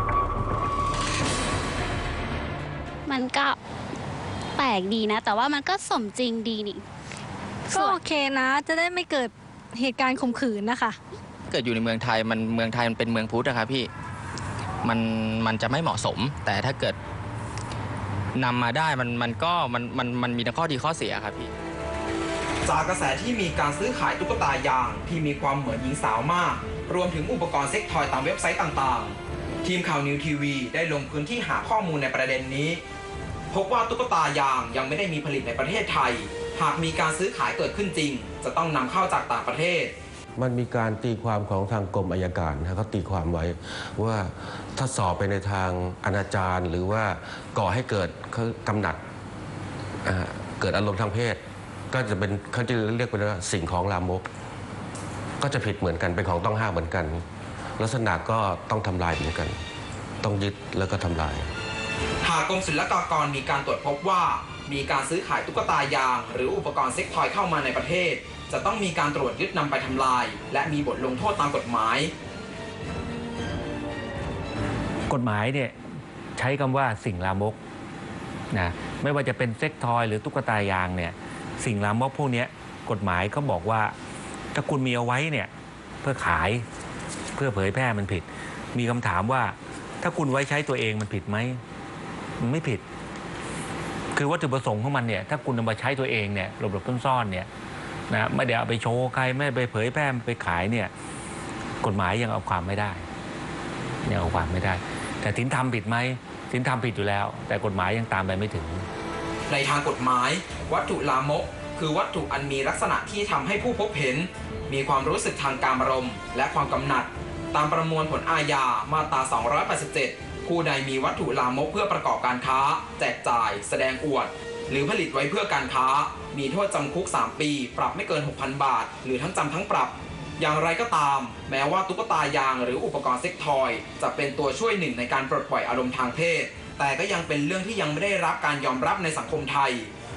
มันก็แปลกดีนะ แต่ว่ามันก็สมจริงดีนี่ก็โอเคนะ จะได้ไม่เกิดเหตุการณ์ข่มขืนนะคะ เกิดอยู่ในเมืองไทยมันเมืองไทยมันเป็นเมืองพุทธนะครับพี่ มันมันจะไม่เหมาะสม แต่ถ้าเกิดนำมาได้มันมันก็มันมันมันมีทั้งข้อดีข้อเสียครับพี่ จากกระแสที่มีการซื้อขายตุ๊กตายางที่มีความเหมือนหญิงสาวมาก รวมถึงอุปกรณ์เซ็กทอยตามเว็บไซต์ต่างๆ ทีมข่าวนิวทีวีได้ลงพื้นที่หาข้อมูลในประเด็นนี้ พบว่าตุ๊กตายางยังไม่ได้มีผลิตในประเทศไทย หากมีการซื้อขายเกิดขึ้นจริง จะต้องนำเข้าจากต่างประเทศ มันมีการตีความของทางกรมอายการนะเขาตีความไว้ว่าถ้าสอบไปในทางอนาจารหรือว่าก่อให้เกิดเขากำหนัดเกิดอารมณ์ทางเพศ ก็จะเป็นเขาจะเรียกว่าสิ่งของลามก ก็จะผิดเหมือนกันเป็นของต้องห้ามเหมือนกัน ลักษณะก็ต้องทำลายเหมือนกัน ต้องยึดแล้วก็ทำลาย หากกรมศุลกากรมีการตรวจพบว่า มีการซื้อขายตุ๊กตายาง หรืออุปกรณ์เซ็กทอยเข้ามาในประเทศ จะต้องมีการตรวจยึดนำไปทำลาย และมีบทลงโทษตามกฎหมาย กฎหมายเนี่ยใช้คำว่าสิ่งลามกนะไม่ว่าจะเป็นเซ็กทอยหรือตุ๊กตายางเนี่ยสิ่งลามกพวกนี้กฎหมายก็บอกว่า ถ้าคุณมีเอาไว้เนี่ยเพื่อขายเพื่อเผยแพร่มันผิด มีคำถามว่า ถ้าคุณไว้ใช้ตัวเองมันผิดไหมมันไม่ผิด คือวัตถุประสงค์ของมันเนี่ยถ้าคุณนำมาใช้ตัวเองเนี่ยหลบๆซ่อนๆเนี่ยนะไม่ได้เอาไปโชว์ใครไม่ไปเผยแพร่ไปขายเนี่ยกฎหมายยังเอาความไม่ได้ยังเอาความไม่ได้ แต่สินทำผิดไหมสินทำผิดอยู่แล้ว แต่กฎหมายยังตามไปไม่ถึง ในทางกฎหมาย วัตถุลามก คือวัตถุอันมีลักษณะที่ทำให้ผู้พบเห็น มีความรู้สึกทางการอารมณ์ และความกำหนัด ตามประมวลผลอาญามาตรา 287 ผู้ใดมีวัตถุลามกเพื่อประกอบการค้า แจกจ่าย แสดงอวด หรือผลิตไว้เพื่อการค้า มีโทษจำคุก 3 ปี ปรับไม่เกิน 6,000 บาท หรือทั้งจำทั้งปรับ อย่างไรก็ตาม แม้ว่าตุ๊กตายางหรืออุปกรณ์เซ็กทอย จะเป็นตัวช่วยหนึ่งในการปลดปล่อยอารมณ์ทางเพศ แต่ก็ยังเป็นเรื่องที่ยังไม่ได้รับการยอมรับในสังคมไทย